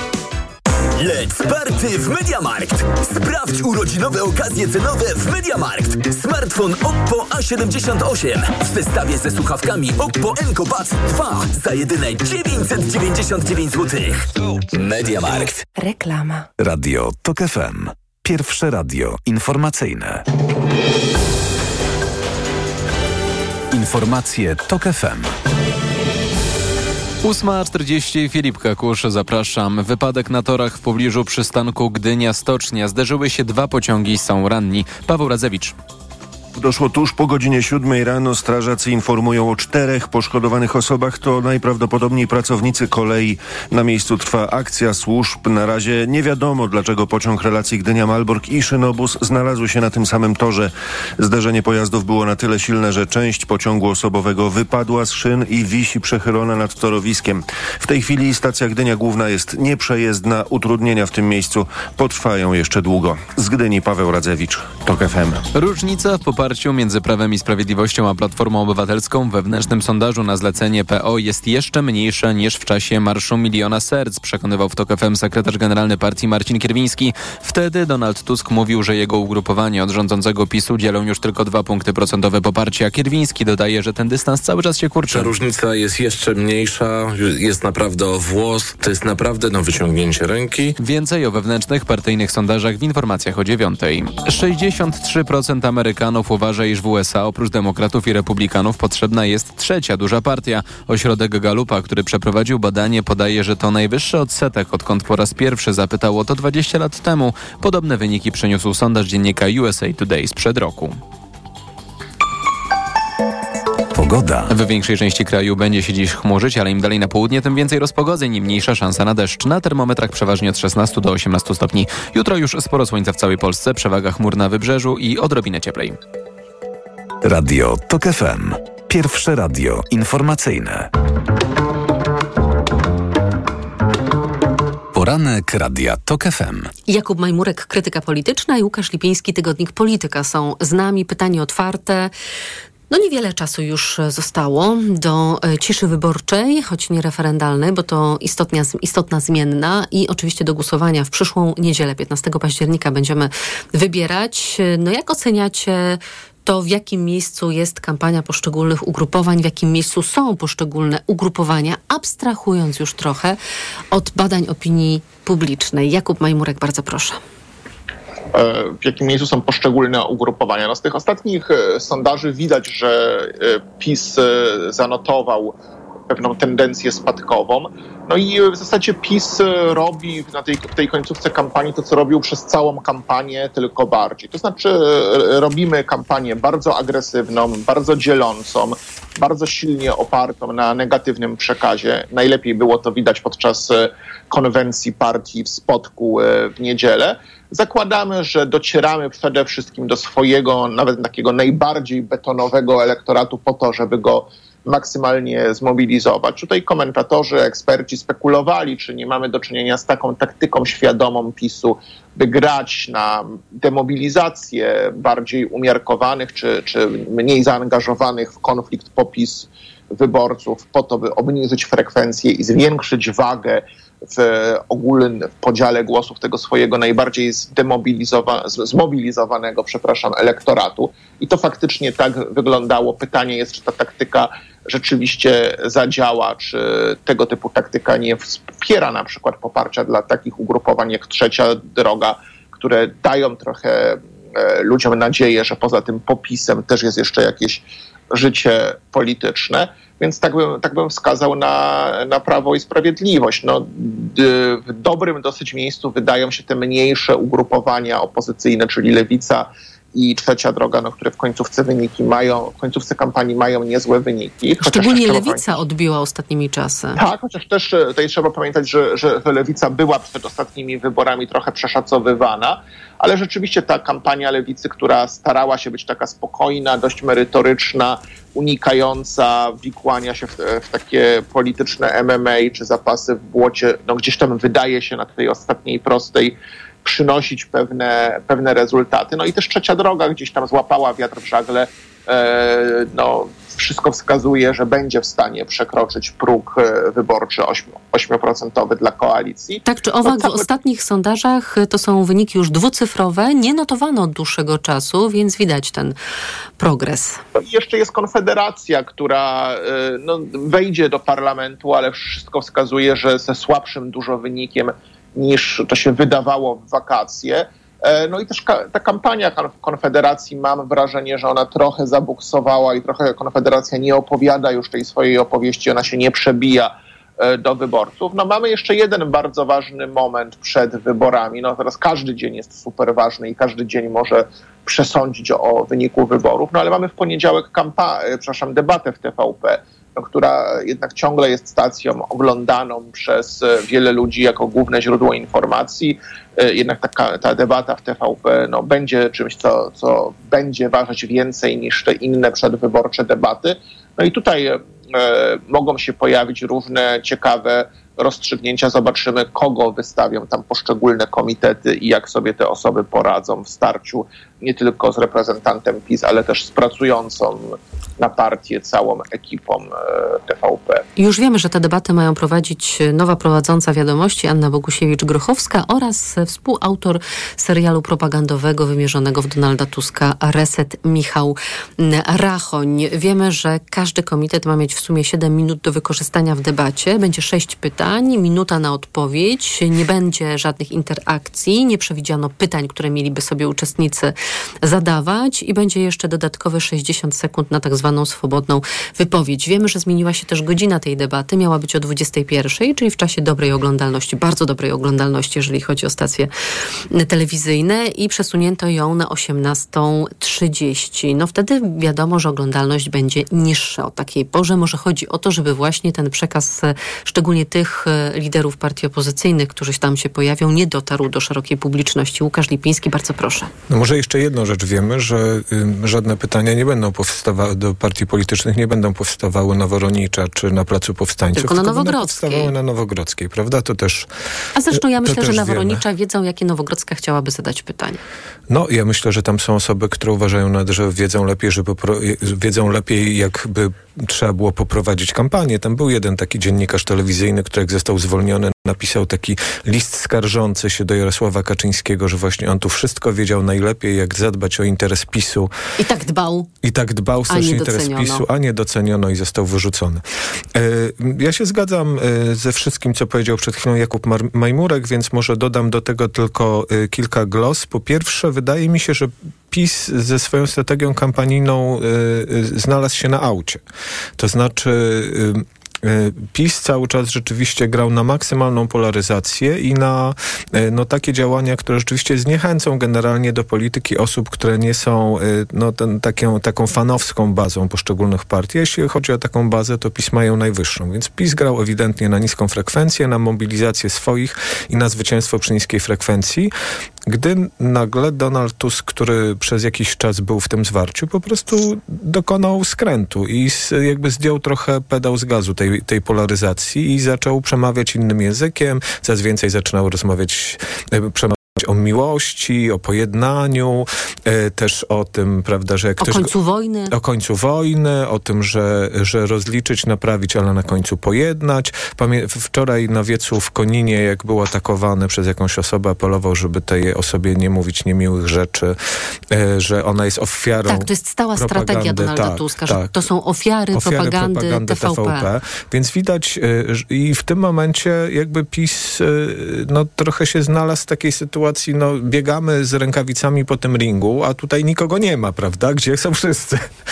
Leć party w Mediamarkt! Sprawdź urodzinowe okazje cenowe w Mediamarkt. Smartfon Oppo A78 w zestawie ze słuchawkami Oppo Enco Buds 2 za jedyne 999 zł. Mediamarkt. Reklama. Radio TOK FM. Pierwsze radio informacyjne. Informacje TOK FM. 8.40 Filip Kakusz, zapraszam. Wypadek na torach w pobliżu przystanku Gdynia Stocznia. Zderzyły się dwa pociągi, są ranni. Paweł Radzewicz. Doszło tuż po godzinie 7 rano. Strażacy informują o czterech poszkodowanych osobach. To najprawdopodobniej pracownicy kolei. Na miejscu trwa akcja służb. Na razie nie wiadomo, dlaczego pociąg relacji Gdynia-Malbork i Szynobus znalazły się na tym samym torze. Zderzenie pojazdów było na tyle silne, że część pociągu osobowego wypadła z szyn i wisi przechylona nad torowiskiem. W tej chwili stacja Gdynia Główna jest nieprzejezdna. Utrudnienia w tym miejscu potrwają jeszcze długo. Z Gdyni Paweł Radzewicz, TOK FM. Różnica w poparciu między Prawem i Sprawiedliwością a Platformą Obywatelską w wewnętrznym sondażu na zlecenie PO jest jeszcze mniejsza niż w czasie Marszu Miliona Serc, przekonywał w TOK FM sekretarz generalny partii Marcin Kierwiński. Wtedy Donald Tusk mówił, że jego ugrupowanie od rządzącego PiSu dzielą już tylko dwa punkty procentowe poparcia. Kierwiński dodaje, że ten dystans cały czas się kurczy. Ta różnica jest jeszcze mniejsza, jest naprawdę o włos, to jest naprawdę no wyciągnięcie ręki. Więcej o wewnętrznych partyjnych sondażach w informacjach o dziewiątej. 63% Amerykanów uważa, iż w USA oprócz demokratów i republikanów potrzebna jest trzecia duża partia. Ośrodek Galupa, który przeprowadził badanie, podaje, że to najwyższy odsetek, odkąd po raz pierwszy zapytał o to 20 lat temu. Podobne wyniki przyniósł sondaż dziennika USA Today sprzed roku. Pogoda. W większej części kraju będzie się dziś chmurzyć, ale im dalej na południe, tym więcej rozpogodzeń i mniejsza szansa na deszcz. Na termometrach przeważnie od 16 do 18 stopni. Jutro już sporo słońca w całej Polsce, przewaga chmur na wybrzeżu i odrobinę cieplej. Radio TOK FM. Pierwsze radio informacyjne. Poranek Radia TOK FM. Jakub Majmurek, krytyka polityczna i Łukasz Lipiński, tygodnik Polityka są z nami. Pytanie otwarte. No niewiele czasu już zostało do e, ciszy wyborczej, choć nie referendalnej, bo to istotna, istotna zmienna i oczywiście do głosowania w przyszłą niedzielę, 15 października będziemy wybierać. No jak oceniacie to w jakim miejscu jest kampania poszczególnych ugrupowań, w jakim miejscu są poszczególne ugrupowania, abstrahując już trochę od badań opinii publicznej. Jakub Majmurek, bardzo proszę w jakim miejscu są poszczególne ugrupowania. No z tych ostatnich e, sondaży widać, że e, PiS e, zanotował pewną tendencję spadkową. No i w zasadzie PiS robi na tej, tej końcówce kampanii to, co robił przez całą kampanię, tylko bardziej. To znaczy robimy kampanię bardzo agresywną, bardzo dzielącą, bardzo silnie opartą na negatywnym przekazie. Najlepiej było to widać podczas konwencji partii w Spodku w niedzielę. Zakładamy, że docieramy przede wszystkim do swojego, nawet takiego najbardziej betonowego elektoratu po to, żeby go maksymalnie zmobilizować. Tutaj komentatorzy, eksperci spekulowali, czy nie mamy do czynienia z taką taktyką świadomą PiSu, by grać na demobilizację bardziej umiarkowanych czy, czy mniej zaangażowanych w konflikt popis wyborców, po to, by obniżyć frekwencję i zwiększyć wagę w ogólnym podziale głosów tego swojego najbardziej zdemobilizowa- zmobilizowanego, przepraszam, elektoratu. I to faktycznie tak wyglądało. Pytanie jest, czy ta taktyka rzeczywiście zadziała, czy tego typu taktyka nie wspiera na przykład poparcia dla takich ugrupowań jak Trzecia Droga, które dają trochę e, ludziom nadzieję, że poza tym popisem też jest jeszcze jakieś życie polityczne. Więc tak bym, tak bym wskazał na, na Prawo i Sprawiedliwość. No, w dobrym dosyć miejscu wydają się te mniejsze ugrupowania opozycyjne, czyli Lewica i Trzecia Droga, no, które w końcówce wyniki mają, w końcówce kampanii mają niezłe wyniki. Szczególnie Lewica odbiła ostatnimi czasy. Tak, chociaż też e, tutaj trzeba pamiętać, że, że Lewica była przed ostatnimi wyborami trochę przeszacowywana, ale rzeczywiście ta kampania Lewicy, która starała się być taka spokojna, dość merytoryczna, unikająca wikłania się w, w, takie polityczne MMA czy zapasy w błocie, no gdzieś tam wydaje się na tej ostatniej prostej przynosić pewne, pewne rezultaty. No i też trzecia droga gdzieś tam złapała wiatr w żagle. E, no, wszystko wskazuje, że będzie w stanie przekroczyć próg e, wyborczy 8%, dla koalicji. Tak czy owak, no, w ostatnich sondażach to są wyniki już dwucyfrowe, nie notowano od dłuższego czasu, więc widać ten progres. No I jeszcze jest Konfederacja, która e, no, wejdzie do parlamentu, ale wszystko wskazuje, że ze słabszym dużo wynikiem niż to się wydawało w wakacje. E, no i też ta kampania Konfederacji, mam wrażenie, że ona trochę zabuksowała i trochę Konfederacja nie opowiada już tej swojej opowieści, ona się nie przebija e, do wyborców. No mamy jeszcze jeden bardzo ważny moment przed wyborami. No teraz każdy dzień jest super ważny i każdy dzień może przesądzić o wyniku wyborów, no ale mamy w poniedziałek kampa- e, przepraszam, debatę w TVP która jednak ciągle jest stacją oglądaną przez e, wiele ludzi jako główne źródło informacji. E, jednak taka, ta debata w TVP no, będzie czymś, co, co będzie ważyć więcej niż te inne przedwyborcze debaty. No i tutaj e, mogą się pojawić różne ciekawe rozstrzygnięcia. Zobaczymy, kogo wystawią tam poszczególne komitety i jak sobie te osoby poradzą w starciu nie tylko z reprezentantem PiS, ale też z pracującą na partię całą ekipą e, TVP. Już wiemy, że te debaty mają prowadzić nowa prowadząca wiadomości Anna Bogusiewicz-Grochowska oraz współautor serialu propagandowego wymierzonego w Donalda Tuska Reset Michał Rachoń. Wiemy, że każdy komitet ma mieć w sumie 7 minut do wykorzystania w debacie. Będzie 6 pytań, minuta na odpowiedź, nie będzie żadnych interakcji, nie przewidziano pytań, które mieliby sobie uczestnicy zadawać i będzie jeszcze dodatkowe 60 sekund na tak zwaną swobodną wypowiedź. Wiemy, że zmieniła się też godzina tej debaty. Miała być o 21, czyli w czasie dobrej oglądalności, bardzo dobrej oglądalności, jeżeli chodzi o stacje telewizyjne i przesunięto ją na 18.30. No wtedy wiadomo, że oglądalność będzie niższa o takiej porze. Może chodzi o to, żeby właśnie ten przekaz, szczególnie tych e, liderów partii opozycyjnych, którzy tam się pojawią, nie dotarł do szerokiej publiczności. Łukasz Lipiński, bardzo proszę. No może jeszcze jedną rzecz wiemy, że y, żadne pytania nie będą powstawały do partii politycznych, nie będą powstawały na Woronicza czy na Placu Powstańców. Tylko na Nowogrodzkiej. Powstawały na Nowogrodzkiej, prawda? To też A zresztą ja myślę, że na Woronicza wiedzą, jakie Nowogrodzka chciałaby zadać pytanie. No, ja myślę, że tam są osoby, które uważają, że wiedzą lepiej, żeby wiedzą lepiej, jakby trzeba było poprowadzić kampanię. Tam był jeden taki dziennikarz telewizyjny, który jak został zwolniony, napisał taki list skarżący się do Jarosława Kaczyńskiego, że właśnie on tu wszystko wiedział najlepiej, jak zadbać o interes PiSu. I tak dbał. I tak dbał strasznie interes PiSu, a nie doceniono i został wyrzucony. E, ja się zgadzam e, ze wszystkim, co powiedział przed chwilą Jakub Majmurek, więc może dodam do tego tylko e, kilka glos. Po pierwsze, wydaje mi się, że PiS ze swoją strategią kampanijną znalazł się na aucie. To znaczy PiS cały czas rzeczywiście grał na maksymalną polaryzację i na no, takie działania, które rzeczywiście zniechęcą generalnie do polityki osób, które nie są no, ten, taką, taką fanowską bazą poszczególnych partii. Jeśli chodzi o taką bazę, to PiS mają najwyższą. Więc PiS grał ewidentnie na niską frekwencję, na mobilizację swoich i na zwycięstwo przy niskiej frekwencji. Gdy nagle Donald Tusk, który przez jakiś czas był w tym zwarciu, po prostu dokonał skrętu i jakby zdjął trochę pedał z gazu tej, tej polaryzacji i zaczął przemawiać innym językiem, coraz więcej zaczynał rozmawiać, e, przemawiać o miłości, o pojednaniu, e, też o tym, prawda, że jak o ktoś... O końcu wojny. O końcu wojny, o tym, że, że rozliczyć, naprawić, ale na końcu pojednać. Pamię wczoraj na wiecu w Koninie, jak był atakowany przez jakąś osobę, apelował, żeby tej osobie nie mówić niemiłych rzeczy, e, że ona jest ofiarą Tak, to jest stała strategia Donalda tak, Tuska, tak. że to są ofiary, ofiary propagandy, propagandy TVP. TVP. Więc widać e, i w tym momencie jakby PiS no, trochę się znalazł w takiej sytuacji, no, biegamy z rękawicami po tym ringu, a tutaj nikogo nie ma, prawda? Gdzie są wszyscy?